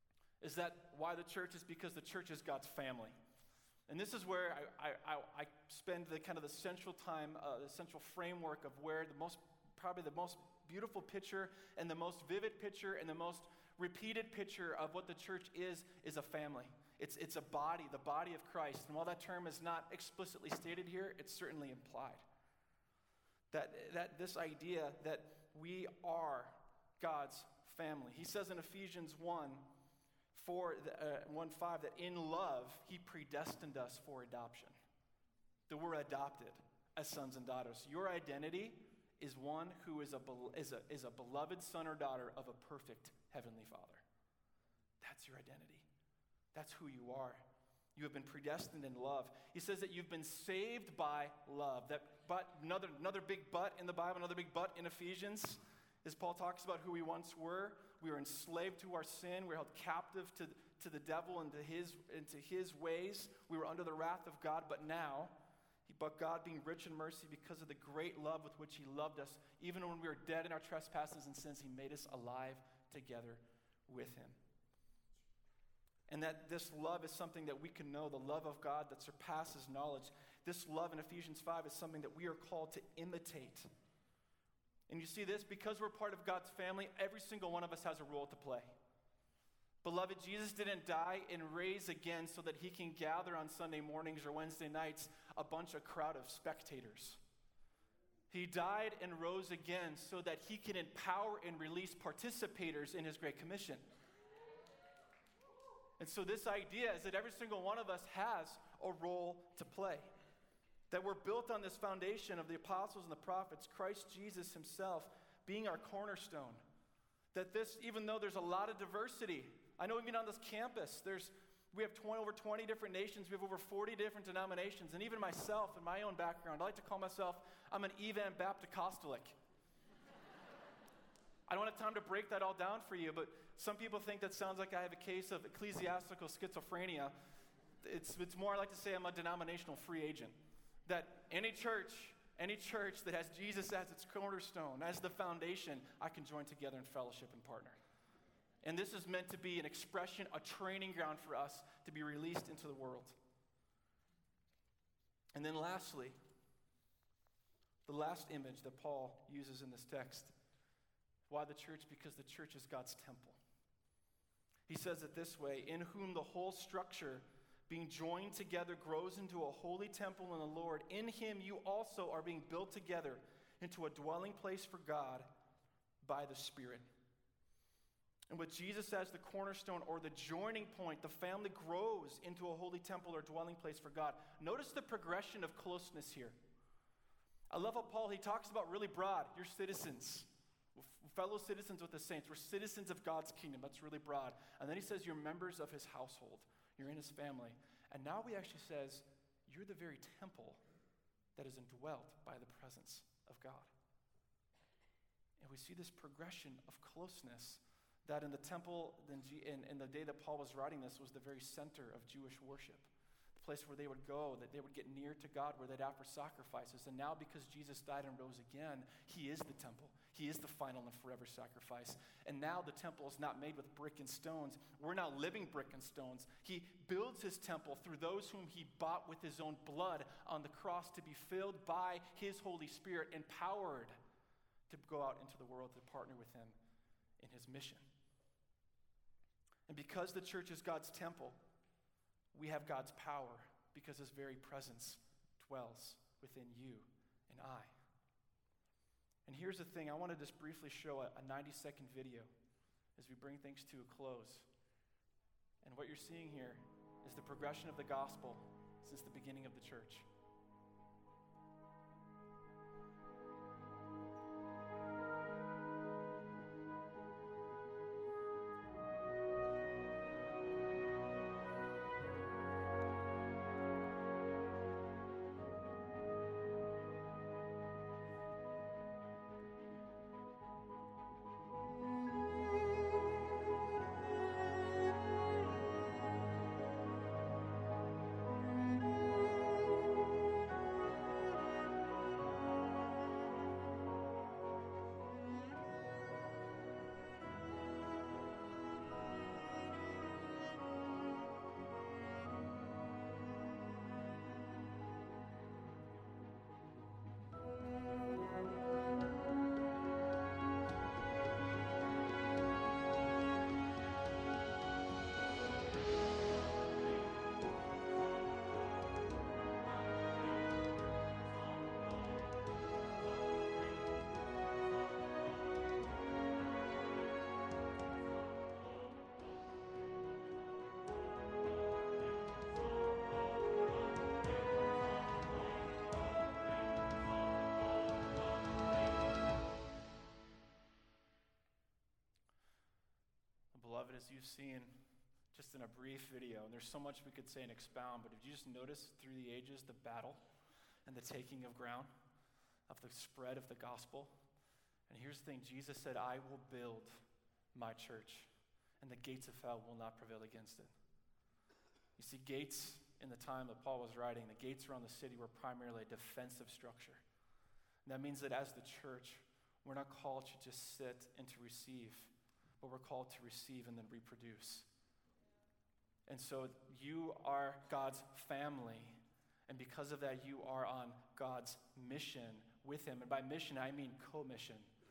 is that why the church is because the church is God's family. And this is where I, I, I spend the kind of the central time, uh, the central framework of where the most, probably the most beautiful picture and the most vivid picture and the most repeated picture of what the church is, is a family. It's, it's a body, the body of Christ. And while that term is not explicitly stated here, it's certainly implied. That, that this idea that we are God's family. He says in Ephesians 1, 4, uh, 1 5 that in love he predestined us for adoption. That we're adopted as sons and daughters. Your identity is one who is a, is, a, is a beloved son or daughter of a perfect heavenly father. That's your identity. That's who you are. You have been predestined in love. He says that you've been saved by love. That but another another big but in the Bible, another big but in Ephesians, as Paul talks about who we once were. We were enslaved to our sin. We were held captive to, to the devil and to his, into his ways. We were under the wrath of God, but now, but God, being rich in mercy because of the great love with which He loved us, even when we were dead in our trespasses and sins, He made us alive together with Him. And that this love is something that we can know, the love of God that surpasses knowledge. This love in Ephesians 5 is something that we are called to imitate. You see this because we're part of God's family, every single one of us has a role to play. Beloved, Jesus didn't die and raise again so that he can gather on Sunday mornings or Wednesday nights a bunch of crowd of spectators. He died and rose again so that he can empower and release participators in his Great Commission. And so, this idea is that every single one of us has a role to play. That we're built on this foundation of the apostles and the prophets, Christ Jesus himself being our cornerstone. That this, even though there's a lot of diversity, I know even on this campus, there's we have 20, over 20 different nations. We have over 40 different denominations. And even myself, in my own background, I like to call myself, I'm an Evan Baptist-Costolic. I don't have time to break that all down for you, but some people think that sounds like I have a case of ecclesiastical schizophrenia. It's, it's more I like to say I'm a denominational free agent that any church, any church that has Jesus as its cornerstone, as the foundation, I can join together in fellowship and partner. And this is meant to be an expression, a training ground for us to be released into the world. And then lastly, the last image that Paul uses in this text. Why the church? Because the church is God's temple. He says it this way In whom the whole structure being joined together, grows into a holy temple in the Lord. In him you also are being built together into a dwelling place for God by the Spirit. And with Jesus as the cornerstone or the joining point, the family grows into a holy temple or dwelling place for God. Notice the progression of closeness here. I love how Paul he talks about really broad. You're citizens, fellow citizens with the saints. We're citizens of God's kingdom. That's really broad. And then he says you're members of his household. You're in his family. And now he actually says, You're the very temple that is indwelt by the presence of God. And we see this progression of closeness that in the temple, in, the day that Paul was writing this, was the very center of Jewish worship the place where they would go, that they would get near to God, where they'd offer sacrifices. And now, because Jesus died and rose again, He is the temple. He is the final and forever sacrifice. And now the temple is not made with brick and stones. We're now living brick and stones. He builds His temple through those whom He bought with His own blood on the cross to be filled by His Holy Spirit, empowered to go out into the world to partner with Him in His mission. And because the church is God's temple, we have God's power because his very presence dwells within you and I. And here's the thing I want to just briefly show a, a 90 second video as we bring things to a close. And what you're seeing here is the progression of the gospel since the beginning of the church. As you've seen just in a brief video, and there's so much we could say and expound, but if you just notice through the ages the battle and the taking of ground, of the spread of the gospel. And here's the thing Jesus said, I will build my church, and the gates of hell will not prevail against it. You see, gates in the time that Paul was writing, the gates around the city were primarily a defensive structure. And that means that as the church, we're not called to just sit and to receive, but we're called to receive and then reproduce. And so you are God's family. And because of that, you are on God's mission with him. And by mission, I mean co-mission.